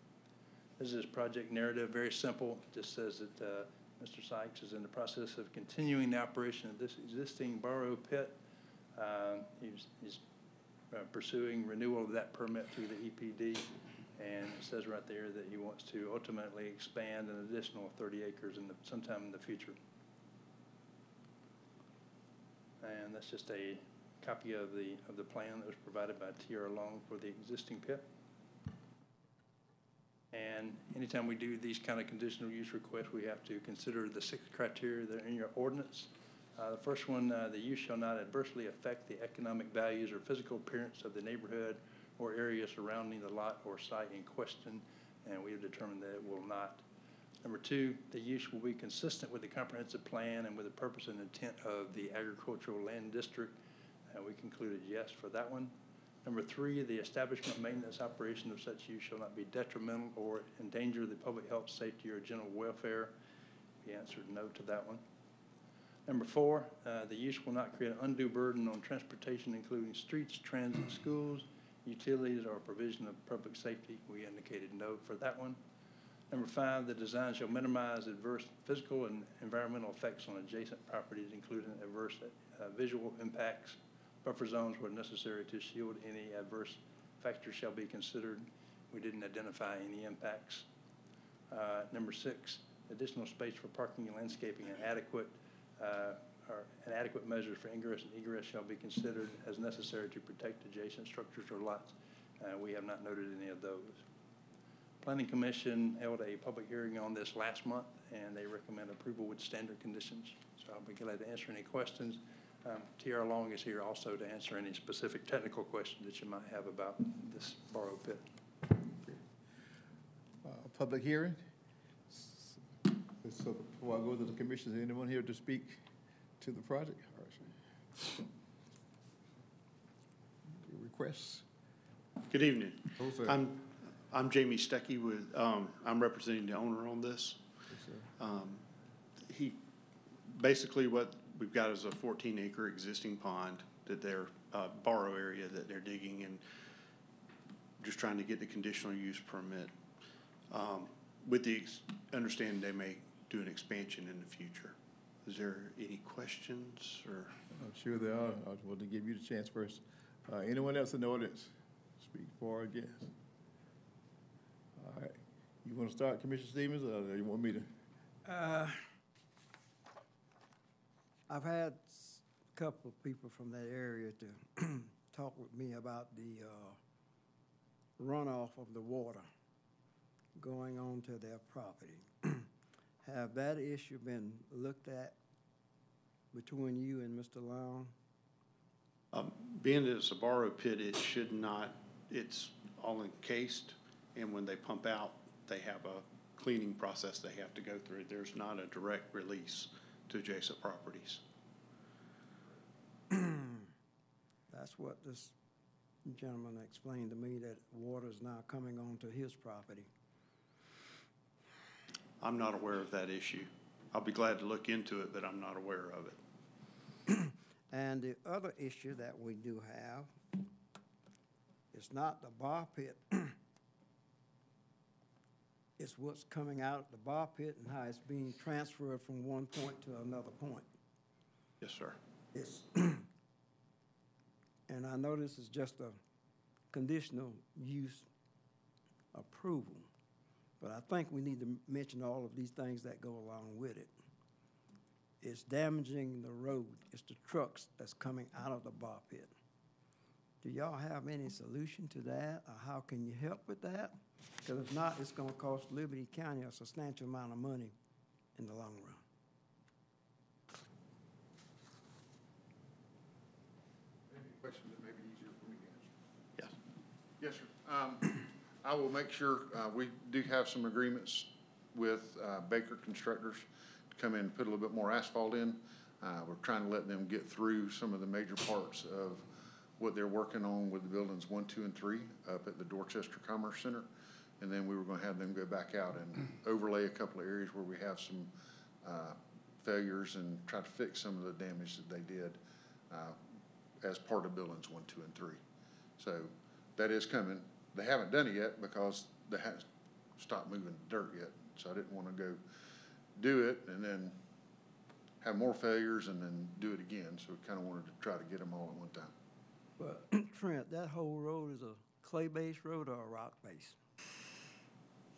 This is project narrative, very simple, just says that, uh, Mr. Sykes is in the process of continuing the operation of this existing borrow pit. Uh, he's, he's uh, pursuing renewal of that permit through the EPD. And it says right there that he wants to ultimately expand an additional thirty acres in the, sometime in the future. And that's just a copy of the, of the plan that was provided by Tierra Long for the existing pit. And anytime we do these kind of conditional use requests, we have to consider the six criteria that are in your ordinance. Uh, the first one, uh, the use shall not adversely affect the economic values or physical appearance of the neighborhood or area surrounding the lot or site in question, and we have determined that it will not. Number two, the use will be consistent with the comprehensive plan and with the purpose and intent of the agricultural land district. And we concluded yes for that one. Number three, the establishment, maintenance, operation of such use shall not be detrimental or endanger the public health, safety, or general welfare. We answered no to that one. Number four, uh, the use will not create an undue burden on transportation, including streets, transit, schools, utilities, or provision of public safety. We indicated no for that one. Number five, the design shall minimize adverse physical and environmental effects on adjacent properties, including adverse uh, visual impacts. Buffer zones where necessary to shield any adverse factors shall be considered. We didn't identify any impacts. Uh, Number six, additional space for parking and landscaping and adequate, uh, or and adequate measures for ingress and egress shall be considered as necessary to protect adjacent structures or lots. Uh, We have not noted any of those. Planning Commission held a public hearing on this last month, and they recommend approval with standard conditions. So I'll be glad to answer any questions. Um, Tierra Long is here also to answer any specific technical questions that you might have about this borrow pit. Uh, Public hearing. So before I go to the commission, is anyone here to speak to the project? All right. Requests? Good evening. Hello. I'm, I'm Jamie Stecky with, um, I'm representing the owner on this. Um, he Basically, what we've got is a fourteen acre existing pond that they're, uh, borrow area that they're digging and just trying to get the conditional use permit. Um, with the ex- understanding they may do an expansion in the future. Is there any questions or? I'm sure there are. I just want to give you the chance first. Uh, anyone else in the audience? Speak for or against? All right. You want to start, Commissioner Stevens, or you want me to? Uh, I've had a couple of people from that area to talk with me about the uh, runoff of the water going on to their property. Have that issue been looked at between you and Mr. Long? Um, being that it's a borrow pit, it should not, it's all encased, and when they pump out, they have a cleaning process they have to go through. There's not a direct release to adjacent properties. That's what this gentleman explained to me, that water is now coming onto his property. I'm not aware of that issue. I'll be glad to look into it, but I'm not aware of it. And the other issue that we do have is not the bar pit. It's what's coming out of the bar pit and how it's being transferred from one point to another point. Yes, sir. It's, and I know this is just a conditional use approval, but I think we need to mention all of these things that go along with it. It's damaging the road. It's the trucks that's coming out of the bar pit. Do y'all have any solution to that, or how can you help with that? Because if not, it's gonna cost Liberty County a substantial amount of money in the long run. Question that may be easier for me to answer? Yes. Yes, sir. Um, I will make sure, uh, we do have some agreements with, uh, Baker Constructors to come in and put a little bit more asphalt in. Uh, we're trying to let them get through some of the major parts of what they're working on with the buildings one, two, and three up at the Dorchester Commerce Center. And then we were gonna have them go back out and overlay a couple of areas where we have some, uh, failures and try to fix some of the damage that they did, uh, as part of buildings one, two, and three. So that is coming. They haven't done it yet because they haven't stopped moving dirt yet. So I didn't want to go do it and then have more failures and then do it again. So we kind of wanted to try to get them all at one time. But Trent, that whole road is a clay-based road or a rock